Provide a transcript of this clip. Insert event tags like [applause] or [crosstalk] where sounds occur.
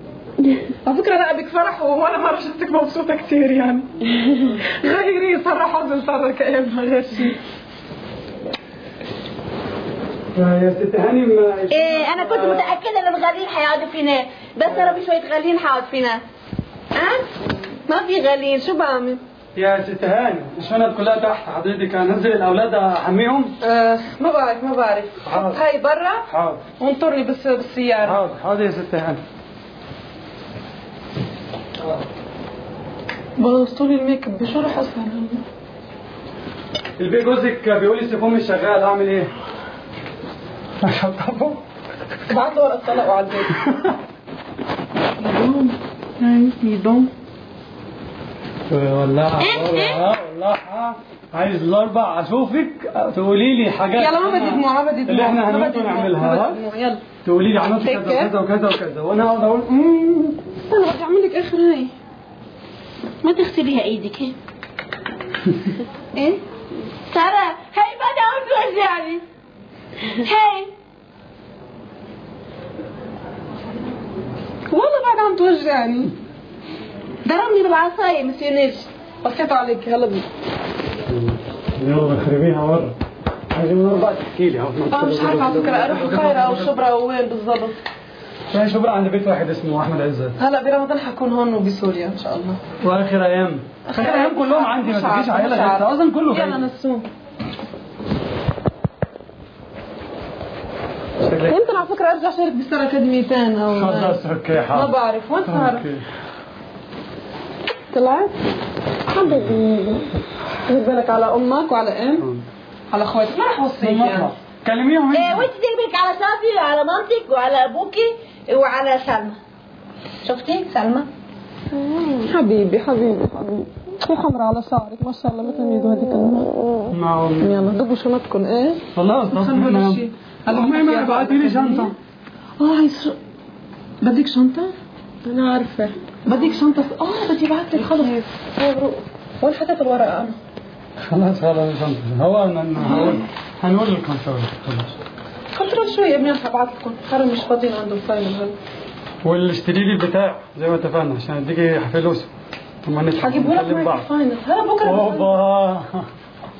[laughs] على فكرة أنا أبيك فرح وأنا مرة شفتك مبسوطة كثير يعني. غيري صار حزن صار كئيب غير شيء يا ست هاني ما إيه أنا كنت متأكدة ان الغالين حيقعدوا فينا. بس ترى في شوية غالين حيقعدوا فينا. ها؟ ما في غالين شو بعمل؟ يا ست هاني الشنط كلها تحت. حضرتك انزل الأولاد أحميهم؟ آه ما بعرف ما بعرف. حط هاي برا حاضر. وانطرني بس بالسيارة. حاضر. حاضر يا ست هاني بوظتوا لي الميك اب شو رح أسوي البيت جوزك بيقول لي السيفون مش شغال أعمل إيه؟ أشطبه. بعت له ورقة طلاق على البيت. [laughs] يدوم. يدوم. والله. والله والله. عايز الاربع أشوفك. تقولي لي حاجات. يلا ما بدي دموع ما بدي دموع اللي إحنا هنموت بدي ونعملها؟ بدي يلا. تقولي لي عملت؟ كذا وكذا وكذا وكذا وأنا اقعد أقول "مم". أنا بدي أعمل لك آخر هاي. ما تغسليها إيدك هيك [laughs] إيه؟ سارة هاي بعد عم توجعني هاي. والله بعد عم توجعني. ضربني بالعصاية مسيو نيرش بصيت عليك بي يلا خربيها ورا عايزين من أربع تحكي لي مش عارفة على فكرة أروح القاهرة أو شبرا أو وين بالضبط. شو بقى عند بيت واحد اسمه أحمد عزت. هلا برمضان حكون هون وبسوريا إن شاء الله. وآخر أيام. آخر أيام كلهم عندي ما تجيش لسه عارفة. أصلا كله يلا نسوم. يمكن على فكرة أرجع شارك بستار اكاديميتين أو خلص أوكي ما حاضر. بعرف وين أوكي طلعت حبيبي. خد بالك على أمك وعلى أم؟ على أخواتك. ما يعني بالمطلع. كلميهم إيه انت وانت تقبلك على صافي وعلى مامتك وعلى أبوكي وعلى سلمى؟ شفتي؟ سلمى. حبيبي حبيبي حبيبي. في حمرا على شعرك ما شاء الله مثل ميدو هذيك المرة يلا دبوا شنطكم إيه؟ إحنا هالشي. هلا ما بعتي لي شنطة. آه عايز بدك شنطة؟ أنا عارفة. بدك شنطة. آه بدي ابعث لك خلص. وين حطيت الورقة؟ أنا؟ خلاص خلاص شنطه هو هن- هنقول لكم شوي خلاص. خطرة شوية منيح ابعث لكم. حرام مش فاضيين عنده الفاينل هلا واللي اشتري لي البتاع زي ما اتفقنا عشان اديكي فلوس. ثم نضحك حجيب لك معك الفاينل هلا بكرة. أوبا.